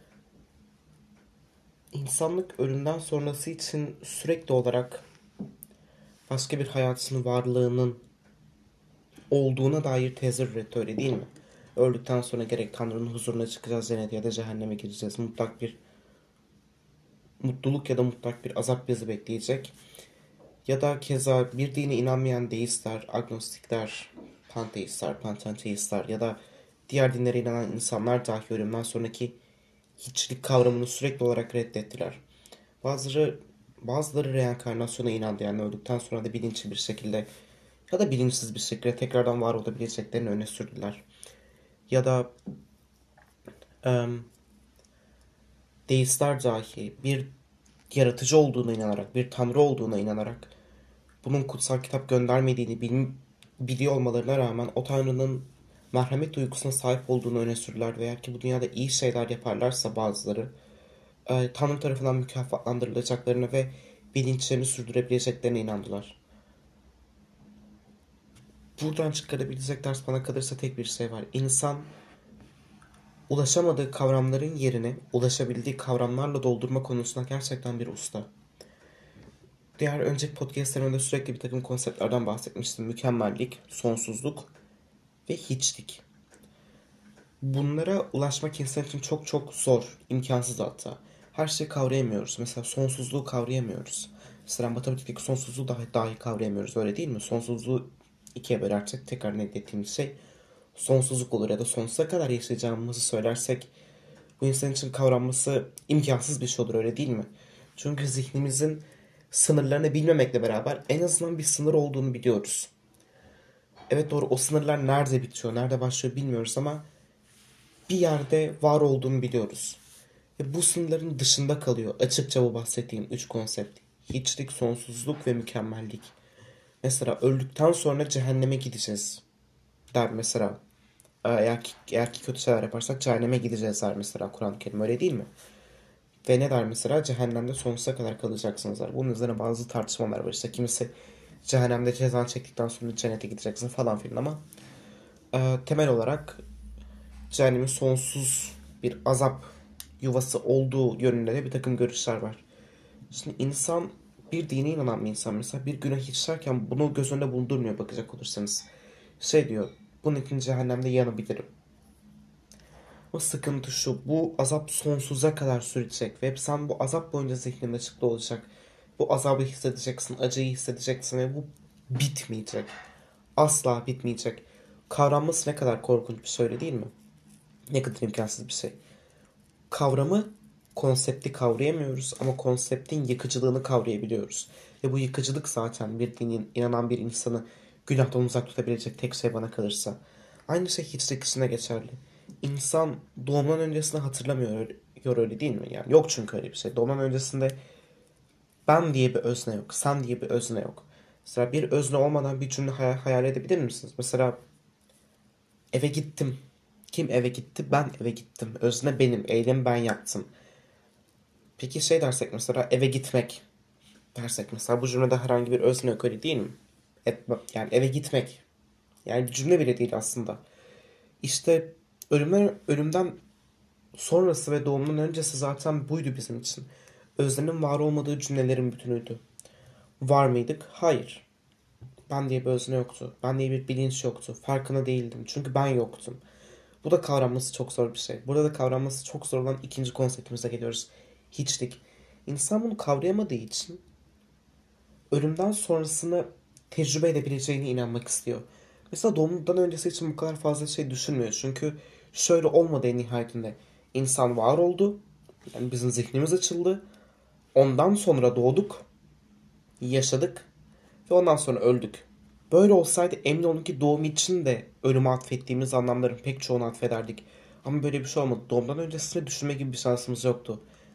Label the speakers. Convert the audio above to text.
Speaker 1: İnsanlık ölümden sonrası için sürekli olarak başka bir hayatının varlığının olduğuna dair tezler üretti öyle değil mi? Öldükten sonra gerek Tanrı'nın huzuruna çıkacağız cennet ya da cehenneme gireceğiz. Mutlak bir mutluluk ya da mutlak bir azap bizi bekleyecek. Ya da keza bir dine inanmayan deistler, agnostikler, panteistler, pantenteistler ya da diğer dinlere inanan insanlar dahi ölümden sonraki hiçlik kavramını sürekli olarak reddettiler. Bazıları bazıları reenkarnasyona inandı yani öldükten sonra da bilinçli bir şekilde ya da bilinçsiz bir şekilde tekrardan var olabileceklerini öne sürdüler. Ya da um, deistler dahi bir yaratıcı olduğuna inanarak, bir tanrı olduğuna inanarak bunun kutsal kitap göndermediğini bil, biliyor olmalarına rağmen o tanrının merhamet duygusuna sahip olduğunu öne sürdüler veya ki bu dünyada iyi şeyler yaparlarsa bazıları e, Tanrı tarafından mükafatlandırılacaklarına ve bilinçlerini sürdürebileceklerine inandılar. Buradan çıkarabilecek ders bana kalırsa tek bir şey var. İnsan ulaşamadığı kavramların yerini ulaşabildiği kavramlarla doldurma konusunda gerçekten bir usta. Diğer önceki podcastlerimde sürekli bir takım konseptlerden bahsetmiştim. Mükemmellik, sonsuzluk ve hiçlik. Bunlara ulaşmak insan için çok çok zor, imkansız hatta. Her şeyi kavrayamıyoruz. Mesela sonsuzluğu kavrayamıyoruz. Mesela matematikteki sonsuzluğu dahi, dahi kavrayamıyoruz öyle değil mi? Sonsuzluğu ikiye bölersek tekrar elde ettiğimiz şey sonsuzluk olur ya da sonsuza kadar yaşayacağımızı söylersek bu insan için kavranması imkansız bir şey olur öyle değil mi? Çünkü zihnimizin sınırlarını bilmemekle beraber en azından bir sınır olduğunu biliyoruz. Evet doğru o sınırlar nerede bitiyor, nerede başlıyor bilmiyoruz ama bir yerde var olduğunu biliyoruz. Ve bu sınırların dışında kalıyor açıkça bu bahsettiğim üç konsept. Hiçlik, sonsuzluk ve mükemmellik. Mesela öldükten sonra cehenneme gideceğiz der mesela. Eğer ki, eğer ki kötü şeyler yaparsak cehenneme gideceğiz der mesela Kur'an-ı Kerim öyle değil mi? Ve ne der mesela? Cehennemde sonsuza kadar kalacaksınız der. Bunun üzerine bazı tartışmalar var. İşte kimisi cehennemde cezan çektikten sonra cennete gideceksin falan filan ama e, temel olarak cehennemin sonsuz bir azap yuvası olduğu yönünde de bir takım görüşler var. Şimdi insan bir dine inanan bir insan mesela bir günah işlerken bunu göz önünde bulundurmuyor bakacak olursanız. Şey diyor bunun için cehennemde yanabilirim. O sıkıntı şu. Bu azap sonsuza kadar sürecek ve sen bu azap boyunca zihnin açıkta olacak. Bu azabı hissedeceksin, acıyı hissedeceksin ve bu bitmeyecek. Asla bitmeyecek. Kavranması ne kadar korkunç bir şey değil mi? Ne kadar imkansız bir şey. Kavramı, konsepti kavrayamıyoruz ama konseptin yıkıcılığını kavrayabiliyoruz. Ve bu yıkıcılık zaten bir dinin, inanan bir insanı günahtan uzak tutabilecek tek şey bana kalırsa. Aynı şey hiçlik içinde geçerli insan doğumdan öncesinde hatırlamıyor öyle değil mi? Yani yok çünkü öyle bir şey. Doğumdan öncesinde ben diye bir özne yok. Sen diye bir özne yok. Mesela bir özne olmadan bir cümle hayal, hayal edebilir misiniz? Mesela eve gittim. Kim eve gitti? Ben eve gittim. Özne benim. Eylem ben yaptım. Peki şey dersek mesela eve gitmek dersek mesela bu cümlede herhangi bir özne yok öyle değil mi? Et, yani eve gitmek. Yani bir cümle bile değil aslında. İşte ölümden, ölümden sonrası ve doğumunun öncesi zaten buydu bizim için. Özlemin var olmadığı cümlelerin bütünüydü. Var mıydık? Hayır. Ben diye bir özne yoktu. Ben diye bir bilinç yoktu. Farkına değildim. Çünkü ben yoktum. Bu da kavranması çok zor bir şey. Burada da kavranması çok zor olan ikinci konseptimize geliyoruz. Hiçlik. İnsan bunu kavrayamadığı için ölümden sonrasını tecrübe edebileceğine inanmak istiyor. Mesela doğumdan öncesi için bu kadar fazla şey düşünmüyor. Çünkü şöyle olmadı en nihayetinde. İnsan var oldu. Yani bizim zihnimiz açıldı. Ondan sonra doğduk. Yaşadık. Ve ondan sonra öldük. Böyle olsaydı emin olun ki doğum için de ölüme atfettiğimiz anlamların pek çoğunu atfederdik. Ama böyle bir şey olmadı. Doğumdan öncesinde düşünme gibi bir şansımız yoktu.